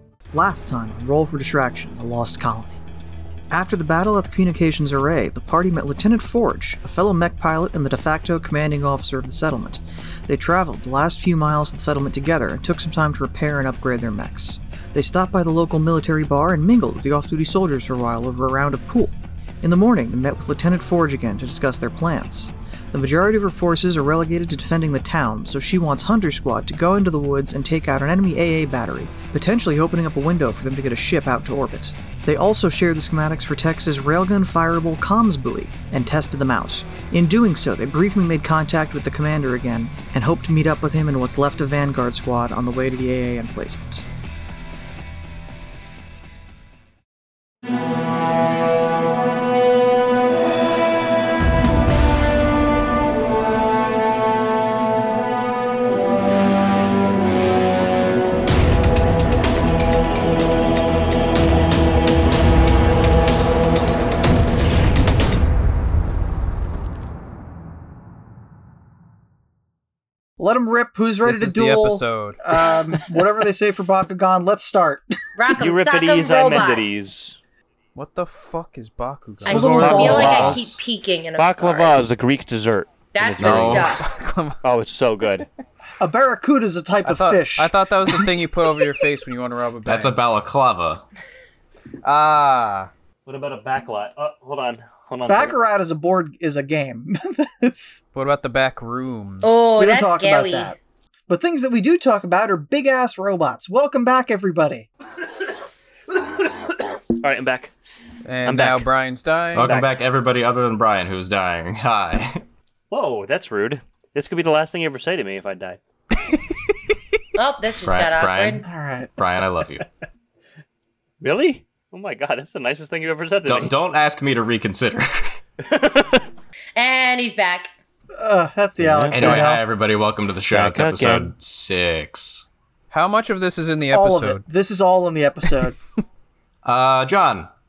Last time, on roll for distraction, the Lost Colony. After the battle at the communications array, the party met Lieutenant Forge, a fellow mech pilot and the de facto commanding officer of the settlement. They traveled the last few miles of the settlement together and took some time to repair and upgrade their mechs. They stopped by the local military bar and mingled with the off duty soldiers for a while over a round of pool. In the morning, they met with Lieutenant Forge again to discuss their plans. The majority of her forces are relegated to defending the town, so she wants Hunter Squad to go into the woods and take out an enemy AA battery, potentially opening up a window for them to get a ship out to orbit. They also shared the schematics for Tex's railgun fireable comms buoy and tested them out. In doing so, they briefly made contact with the commander again and hope to meet up with him and what's left of Vanguard Squad on the way to the AA emplacement. Let him rip. Who's ready this to is duel? the episode. um, whatever they say for Bakugan, let's start. Rock'em sock'em Euripides, robots. Emendides. What the fuck is Bakugan? I, Those are I feel like I balls. keep peeking and I'm sorry. Baklava is a Greek dessert. That's No. good stuff. Oh, it's so good. A barracuda is a type I of thought, fish. I thought that was the thing you put over your face when you want to rob a bank. That's a balaclava. ah. What about a backlight? Oh, hold on. Hold on. Baccarat is a board is a game. It's- What about the back rooms? Oh, we don't that's talk scary. about that. But things that we do talk about are big ass robots. Welcome back, everybody. All right, I'm back. And I'm now back. Brian's dying. back. Welcome back. everybody, other than Brian, who's dying. Hi. Whoa, that's rude. This could be the last thing you ever say to me if I die. Oh, that's just Brian- got awkward. Brian? All right. Brian, I love you. Really? Oh my god, that's the nicest thing you ever said to me. Don't, don't ask me to reconsider. And he's back. Uh, that's the Alex. anyway, we know. hi, everybody. Welcome to the show. It's Back episode again. six. How much of this is in the all episode? of it. This is all in the episode. Uh, John,